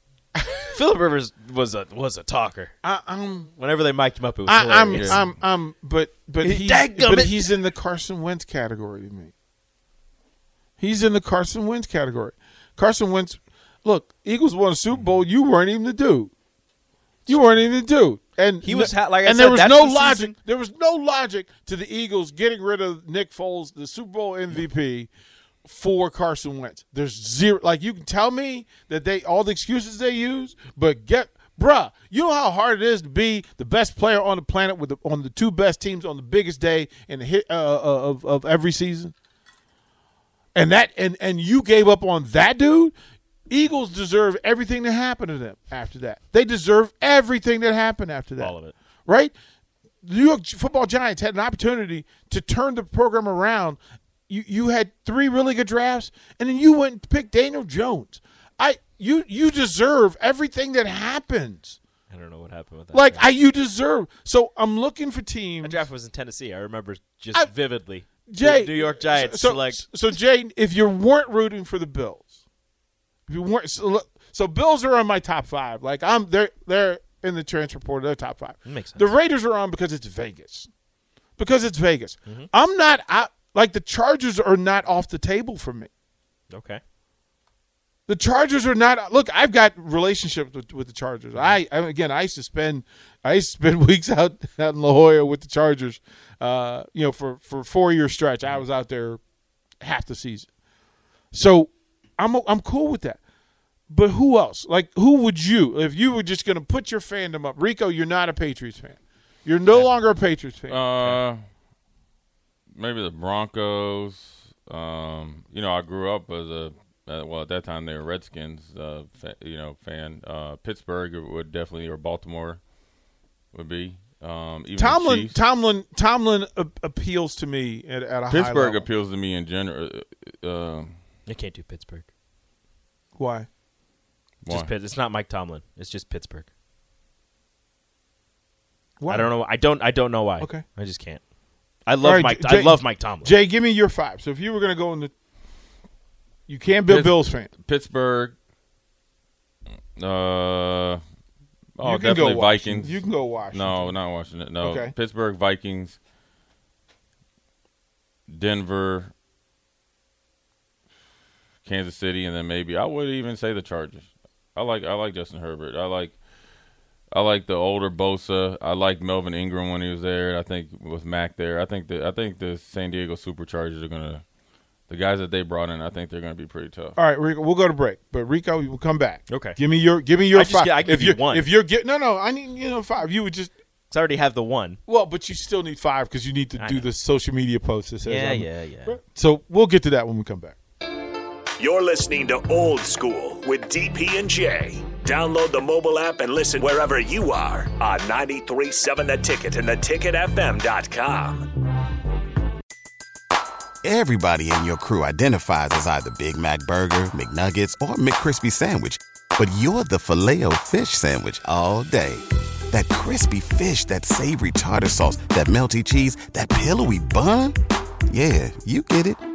Philip Rivers was a was a talker. I, I'm Whenever they mic'd him up, it was I, I'm, hilarious. I'm, I'm, but, but he's, Dadgummit. but he's in the Carson Wentz category to me. He's in the Carson Wentz category. Carson Wentz, look, Eagles won a Super Bowl. You weren't even the dude. You weren't even the dude. And He was ha- like I and said, there was that's no the season- logic. There was no logic to the Eagles getting rid of Nick Foles, the Super Bowl MVP, for Carson Wentz. There's zero. Like you can tell me that they all the excuses they use, but get bruh. You know how hard it is to be the best player on the planet with the, on the two best teams on the biggest day in the hit, uh, uh, of of every season. And that and and you gave up on that dude. Eagles deserve everything that happened to them after that. They deserve everything that happened after that. All of it. Right? The New York Football Giants had an opportunity to turn the program around. You you had three really good drafts, and then you went and picked Daniel Jones. I you you deserve everything that happens. I don't know what happened with that. Like draft. I you deserve. So I'm looking for That teams. draft was in Tennessee. I remember just I- vividly. Jay, The New York Giants. So, like so Jay, if you weren't rooting for the Bills, if you weren't, so, look- so Bills are on my top five. Like I'm, they're they're in the transfer portal. They're top five. Makes sense. The Raiders are on because it's Vegas, because it's Vegas. Mm-hmm. I'm not. I like the Chargers are not off the table for me. okay, The Chargers are not. Look, I've got relationships with, with the Chargers. I, I again, I used to spend, I used to spend weeks out out in La Jolla with the Chargers. Uh, you know, for for four year stretch, I was out there half the season. So, I'm I'm cool with that. But who else? Like, who would you if you were just going to put your fandom up? Rico, you're not a Patriots fan. You're no longer a Patriots fan. Uh, maybe the Broncos. Um, you know, I grew up as a uh, well at that time they were Redskins. Uh, fa- you know, fan. Uh, Pittsburgh would definitely or Baltimore would be. Um, even the Tomlin, Chiefs. Tomlin, Tomlin a- appeals to me at, at a high Pittsburgh level. appeals to me in general. Uh, uh, you can't do Pittsburgh. Why? why? Just Pitt. It's not Mike Tomlin. It's just Pittsburgh. Why? I don't know. I don't. I don't know why. Okay. I just can't. I love All right, Mike. Jay- I love Mike Tomlin. Jay, give me your five. So if you were going to go in the, you can't be a Yes. Bills fan. Pittsburgh. Uh, oh, you can definitely go Washington. Vikings. You can go Washington. No, not Washington. No, Okay. Pittsburgh Vikings, Denver, Kansas City, and then maybe I would even say the Chargers. I like I like Justin Herbert. I like I like the older Bosa. I liked Melvin Ingram when he was there. I think with Mac there, I think the I think the San Diego Superchargers are gonna the guys that they brought in. I think they're gonna be pretty tough. All right, Rico, we'll go to break, but Rico, we'll come back. Okay. Give me your, give me your I just five. get- I give if you you're, one. If you're get, no, no, I need you know five. You would just I already have the one. well, but you still need five because you need to I do know. the social media post. That says I'm- yeah. So we'll get to that when we come back. You're listening to Old School with DP and J. Download the mobile app and listen wherever you are on 937 The Ticket and theticketfm.com. Everybody in your crew identifies as either Big Mac Burger, McNuggets, or McCrispy Sandwich. But you're the filet fish Sandwich all day. That crispy fish, that savory tartar sauce, that melty cheese, that pillowy bun. Yeah, you get it.